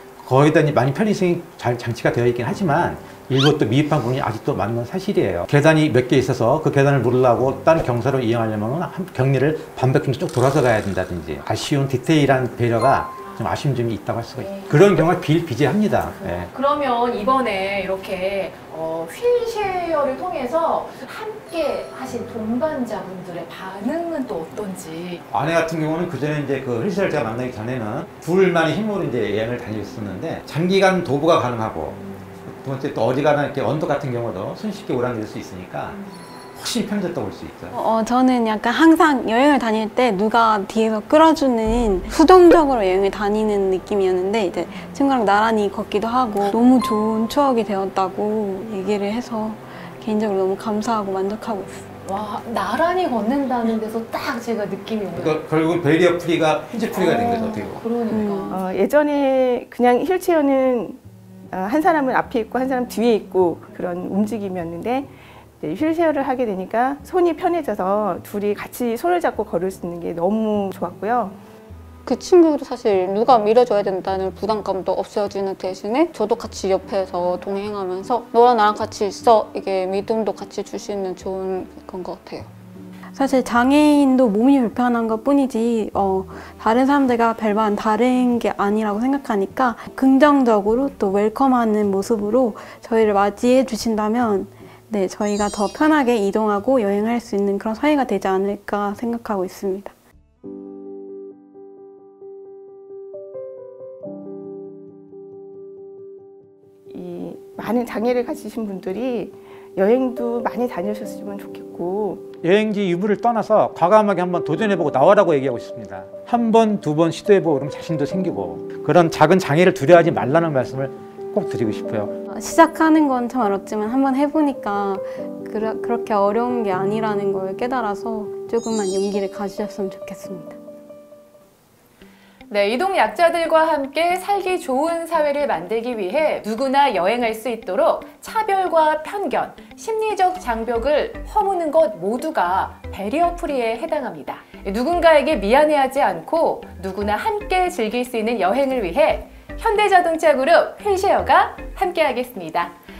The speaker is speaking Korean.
거의 다 많이 편의성이 잘 장치가 되어 있긴 하지만 일부 또 미흡한 부분이 아직도 맞는 사실이에요. 계단이 몇 개 있어서 그 계단을 오르려고 다른 경사로 이용하려면 한 경리를 반백 정도 쭉 돌아서 가야 된다든지 아쉬운 디테일한 배려가 좀 아쉬운 점이 있다고 할 수가 있어요. 그런 경우가 비일비재합니다. 예. 그러면 이번에 이렇게 어, 휠쉐어를 통해서 함께 하신 동반자분들의 반응은 또 어떤지. 아내 같은 경우는 그 전에 이제 그 헬스를 제가 만나기 전에는 둘만의 힘으로 이제 여행을 다녔었는데 장기간 도보가 가능하고 두 번째 또 어디 가나 이렇게 언덕 같은 경우도 손쉽게 오랑낼 수 있으니까 훨씬 편해졌다고 볼 수 있죠. 어, 저는 약간 항상 여행을 다닐 때 누가 뒤에서 끌어주는 수동적으로 여행을 다니는 느낌이었는데 이제 친구랑 나란히 걷기도 하고 너무 좋은 추억이 되었다고 얘기를 해서 개인적으로 너무 감사하고 만족하고 있어요. 와, 나란히 걷는다는 데서 딱 제가 느낌이 오네요. 그러니까 결국 베리어 프리가 휴지 프리가 된 거죠 어떻게 보면. 그러니까. 음. 어, 예전에 그냥 휠체어는 어, 한 사람은 앞에 있고 한 사람 뒤에 있고 그런 움직임이었는데 휠체어를 하게 되니까 손이 편해져서 둘이 같이 손을 잡고 걸을 수 있는 게 너무 좋았고요. 그 친구도 사실 누가 밀어줘야 된다는 부담감도 없어지는 대신에 저도 같이 옆에서 동행하면서 너랑 나랑 같이 있어 이게 믿음도 같이 줄 수 있는 좋은 건 것 같아요. 사실 장애인도 몸이 불편한 것 뿐이지 어, 다른 사람들과 별반 다른 게 아니라고 생각하니까 긍정적으로 또 웰컴하는 모습으로 저희를 맞이해 주신다면 네, 저희가 더 편하게 이동하고 여행할 수 있는 그런 사회가 되지 않을까 생각하고 있습니다. 이 많은 장애를 가지신 분들이 여행도 많이 다녀셨으면 좋겠고 여행지 유무를 떠나서 과감하게 한번 도전해보고 나와라고 얘기하고 있습니다 한 번, 두 번 시도해보고 그럼 자신도 생기고 그런 작은 장애를 두려워하지 말라는 말씀을 꼭 드리고 싶어요 어, 시작하는 건 참 어렵지만 한번 해보니까 그러, 그렇게 어려운 게 아니라는 걸 깨달아서 조금만 용기를 가지셨으면 좋겠습니다. 네, 이동 약자들과 함께 살기 좋은 사회를 만들기 위해 누구나 여행할 수 있도록 차별과 편견, 심리적 장벽을 허무는 것 모두가 베리어 프리에 해당합니다. 누군가에게 미안해하지 않고 누구나 함께 즐길 수 있는 여행을 위해 현대자동차 그룹 휠쉐어가 함께하겠습니다.